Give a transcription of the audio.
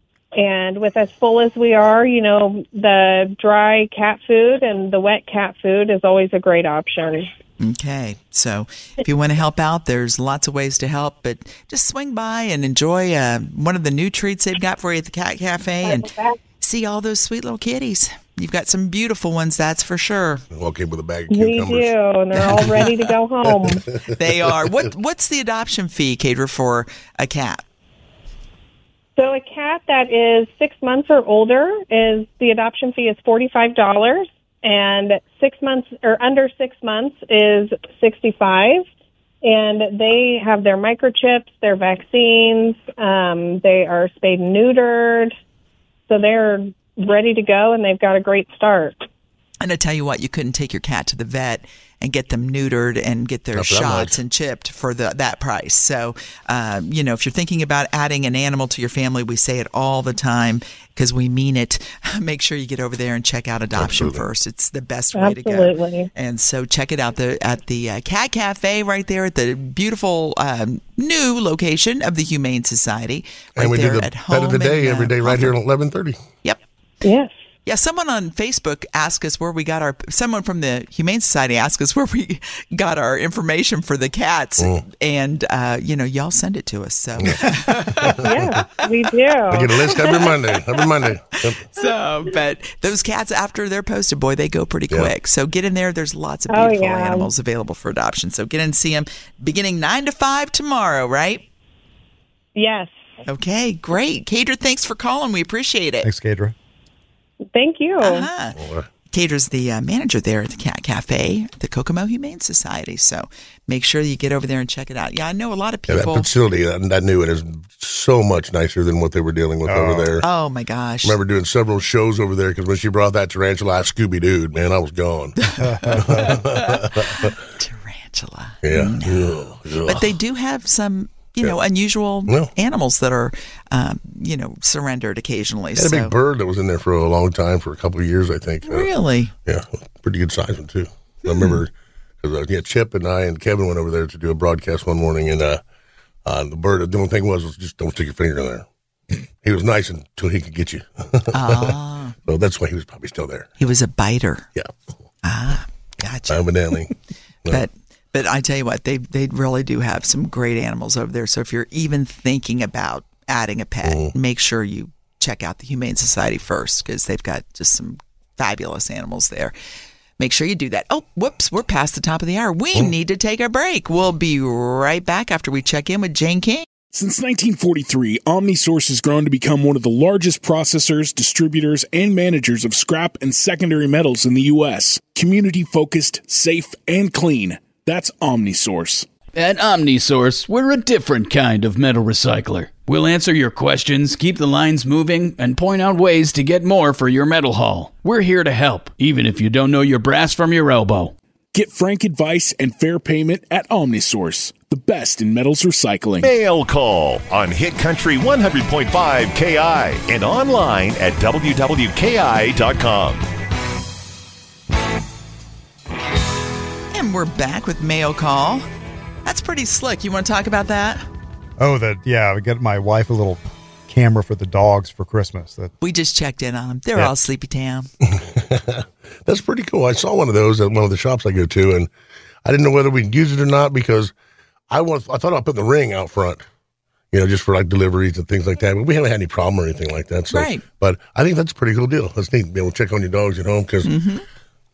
And with as full as we are, you know, the dry cat food and the wet cat food is always a great option. Okay. So, if you want to help out, there's lots of ways to help, but just swing by and enjoy uh, one of the new treats they've got for you at the Cat Cafe and see all those sweet little kitties. You've got some beautiful ones, that's for sure. Walk in with a bag of We cucumbers. do, and they're all ready to go home. they are. What what's the adoption fee, Cater, for a cat? So a cat that is six months or older is the adoption fee is forty five dollars, and six months or under six months is sixty five. And they have their microchips, their vaccines. Um, they are spayed and neutered, so they're ready to go, and they've got a great start. And I tell you what, you couldn't take your cat to the vet and get them neutered and get their Not for that shots much. and chipped for the, that price. So, uh, you know, if you're thinking about adding an animal to your family, we say it all the time because we mean it. Make sure you get over there and check out adoption first. It's the best way to go. Absolutely. And so check it out the, at the uh, Cat Cafe right there at the beautiful um, new location of the Humane Society. Right and we do there the at pet home uh, of the day every day right here at eleven thirty. Yep. Yes. Yeah, someone on Facebook asked us where we got our. Someone from the Humane Society asked us where we got our information for the cats, and uh, you know, y'all send it to us. So, Yes, we do. I get a list every Monday. Every Monday. Yep. so, but those cats after they're posted, boy, they go pretty Yeah. quick. So get in there. There's lots of Oh, beautiful yeah. animals available for adoption. So get in and see them. Beginning nine to five tomorrow, right? Yes. Okay, great. Cater, thanks for calling. We appreciate it. Thanks, Kadra. Thank you. Uh-huh. Cater's the uh, manager there at the Cat Cafe, the Kokomo Humane Society. So make sure you get over there and check it out. Yeah, I know a lot of Yeah, that people. facility, I, I knew it is so much nicer than what they were dealing with over there. oh my gosh. remember doing several shows over there because when she brought that tarantula, I Scooby Dooed, man, I was gone. Tarantula. Yeah. Ugh, ugh. But they do have some you know unusual Yeah. animals that are um, you know surrendered occasionally. Had a So big bird that was in there for a long time, for a couple of years, I think. Uh, really, Yeah, pretty good size one too. I remember because uh, yeah, Chip and I and Kevin went over there to do a broadcast one morning, and uh, uh, the bird. The only thing was, was just don't stick your finger in there. He was nice until he could get you. Ah. so that's why he was probably still there. he was a biter. Yeah, Ah, gotcha. evidently. Yeah. But but I tell you what, they they really do have some great animals over there. So if you're even thinking about adding a pet, make sure you check out the Humane Society first because they've got just some fabulous animals there. Make sure you do that. Oh, whoops, we're past the top of the hour. We need to take a break. We'll be right back after we check in with Jane King. Since 1943, OmniSource has grown to become one of the largest processors, distributors, and managers of scrap and secondary metals in the U.S. Community focused, safe, and clean. That's OmniSource. At Omnisource, we're a different kind of metal recycler. We'll answer your questions, keep the lines moving, and point out ways to get more for your metal haul. We're here to help, even if you don't know your brass from your elbow. Get frank advice and fair payment at OmniSource, the best in metals recycling. Mail call on Hit Country 100.5 KI and online at www.ki.com. And we're back with Mail Call. That's pretty slick. You want to talk about that? Oh, that yeah. I get my wife a little camera for the dogs for Christmas. That We just checked in on them. They're Yeah. all sleepy town. That's pretty cool. I saw one of those at one of the shops I go to, and I didn't know whether we could use it or not because I was I thought I'd put the ring out front, you know, just for like deliveries and things like that. But we haven't had any problem or anything like that. So, Right. but I think that's a pretty cool deal. That's neat. to Be able to check on your dogs at home because Mm-hmm.